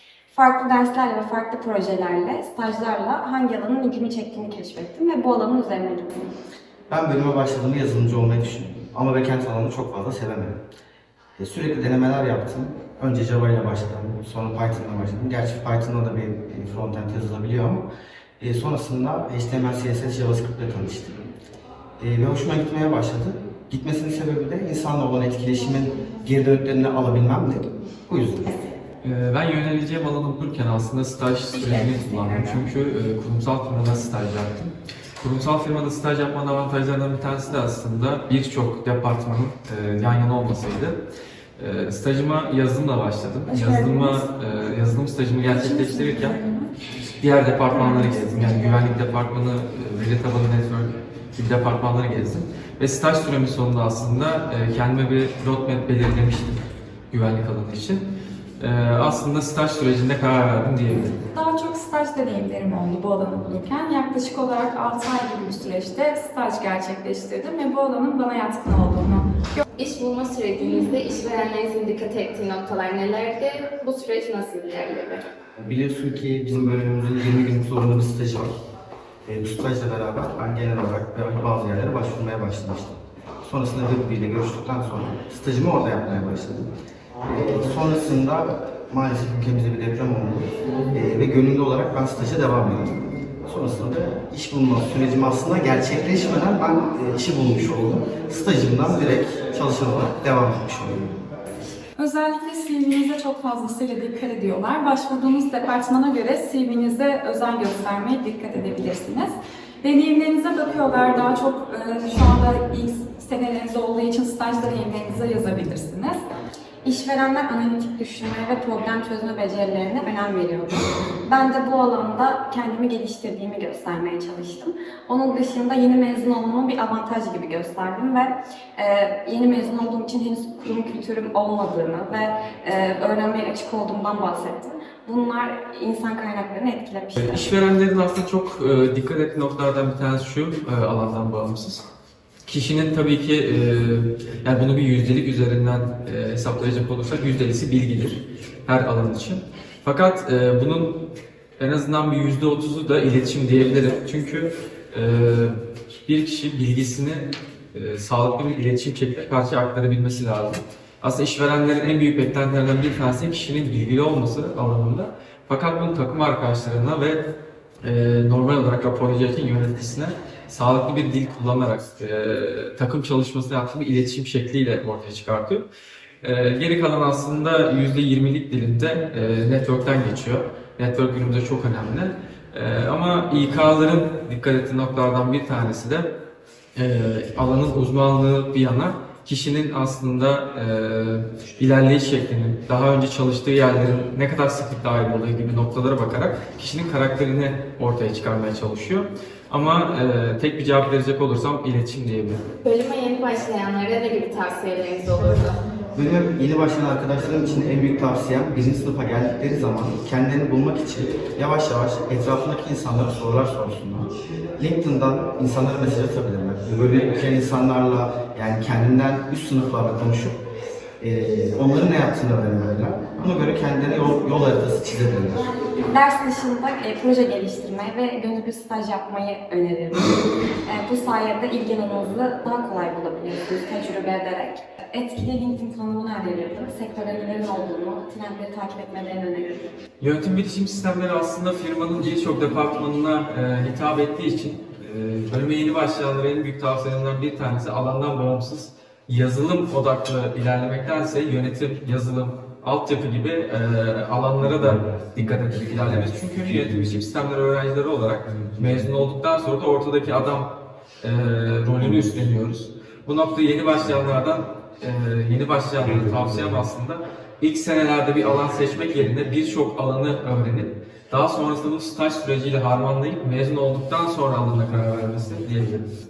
Farklı derslerle ve farklı projelerle, stajlarla hangi alanın ilgimi çektiğini keşfettim ve bu alanın üzerine gittim. Ben bölüme başladığımda yazılımcı olmayı düşündüm. Ama backend alanını çok fazla sevemedim. E, sürekli denemeler yaptım. Önce Java ile başladım, sonra Python'la başladım. Gerçi Python'la da bir frontend yazılabiliyor ama e, sonrasında HTML, CSS, JavaScript ile tanıştım. E, ve hoşuma gitmeye başladı. Gitmesinin sebebi de insanla olan etkileşimin geri dönüklerini alabilmemdi. Bu yüzden. Ee, Ben yöneleceğim alanı bulurken aslında staj sürecini kullandım. Çünkü e, kurumsal firmada staj yaptım. Kurumsal firmada staj yapmanın avantajlarından bir tanesi de aslında birçok departmanın e, yan yana olmasıydı. E, Stajıma yazılımla başladım. Yazılıma, yazılım stajımı gerçekleştirirken diğer departmanları gezdim. Yani güvenlik departmanı, veri tabanı network gibi departmanları gezdim. Ve staj süremin sonunda aslında e, kendime bir roadmap belirlemiştim güvenlik alanı için. E, aslında staj sürecinde karar verdim diyebilirim. Daha çok staj deneyimlerim oldu bu alanı bulurken. Yaklaşık olarak 6 ay gibi bir süreçte staj gerçekleştirdim ve bu alanın bana yatkın olduğunu İş bulma sürecinizde işverenlerinizin dikkat ettiği noktalar nelerdi? Bu süreç nasıl ilerledi? Biliyorsun ki bizim bölümümüzün 20 günlük zorunlu bir stajı var. E, bu stajla beraber ben genel olarak bazı yerlere başvurmaya başlamıştım. Sonrasında Hıkkı ile görüştükten sonra stajımı orada yapmaya başladım. E, sonrasında maalesef ülkemizde bir deprem oldu E, ve gönüllü olarak ben staja devam ettim. Sonrasında da iş bulma sürecim aslında gerçekleşmeden ben e, işi bulmuş oldum. Stajımdan direkt çalışan olarak devam etmiş oldum. Özellikle CV'nize çok fazlasıyla dikkat ediyorlar. Başvurduğunuz departmana göre CV'nize özen göstermeye dikkat edebilirsiniz. Deneyimlerinize bakıyorlar. Daha çok e, şu anda ilk seneleriniz olduğu için staj deneyimlerinize yazabilirsiniz. İşverenler analitik düşünme ve problem çözme becerilerine önem veriyordu. Ben de bu alanda kendimi geliştirdiğimi göstermeye çalıştım. Onun dışında yeni mezun olmamı bir avantaj gibi gösterdim ve e, yeni mezun olduğum için henüz kurum kültürüm olmadığını ve e, öğrenmeye açık olduğumdan bahsettim. Bunlar insan kaynaklarını etkilemişti. İşverenlerin aslında çok e, dikkat ettiği noktalardan bir tanesi şu, e, alandan bağımsız. Kişinin tabii ki, e, yani bunu bir yüzdelik üzerinden e, hesaplayacak olursak yüzdelisi bilgidir her alan için. Fakat e, bunun en azından bir yüzde otuzu da iletişim diyebilirim. Çünkü e, bir kişi bilgisini e, sağlıklı bir iletişim şekilde karşı aktarabilmesi lazım. Aslında işverenlerin en büyük beklentilerinden bir tanesi kişinin bilgili olması alanında. Fakat bunu takım arkadaşlarına ve e, normal olarak raporlayıcı yöneticisine sağlıklı bir dil kullanarak e, takım çalışması yaptığı bir iletişim şekliyle ortaya çıkartıyor. E, geri kalan aslında %20'lik dilinde e, network'ten geçiyor. Network günümüzde çok önemli. E, ama İK'ların dikkat ettiği noktalardan bir tanesi de e, alanın uzmanlığı bir yana kişinin aslında e, ilerleyiş şeklinin, daha önce çalıştığı yerlerin ne kadar sıklıkla ayrıldığı gibi noktalara bakarak kişinin karakterini ortaya çıkarmaya çalışıyor. Ama e, tek bir cevap verecek olursam iletişim diyebilirim. Bölüme yeni başlayanlara ne gibi tavsiyeleriniz olurdu? Benim yeni başlayan arkadaşlarım için en büyük tavsiyem birinci sınıfa geldikleri zaman kendilerini bulmak için yavaş yavaş etrafındaki insanlara sorular sorsunlar. LinkedIn'dan insanlara mesaj atabilirler. Böyle ülkeyen insanlarla yani kendinden üst sınıflarla konuşup eee, onların ne yaptığını öğrenebilirler. Ona göre kendilerine yol, yol haritası çizebilirler. Ders dışında e, proje geliştirmeyi ve gönüllü staj yapmayı öneririm. E, bu sayede ilgi alanınızı daha kolay bulabiliyorsunuz tecrübe ederek. Etkili LinkedIn tanımını önerirdim. Sektörde nelerin olduğunu, trendleri takip etmelerini önerirdim. Yönetim bilişim sistemleri aslında firmanın birçok departmanına e, hitap ettiği için e, bölüme yeni başlayanlara en büyük tavsiyelerinden bir tanesi alandan bağımsız yazılım odaklı ilerlemektense yönetim, yazılım, altyapı gibi e, alanlara da dikkat ederek ilerlemesi. Çünkü yönetim sistemleri öğrencileri olarak mezun olduktan sonra da ortadaki adam e, rolünü üstleniyoruz. Bu noktada yeni başlayanlardan e, yeni başlayanlara tavsiyem aslında ilk senelerde bir alan seçmek yerine birçok alanı öğrenip daha sonrasında bu staj süreciyle harmanlayıp mezun olduktan sonra alana karar vermesi diyebilirim.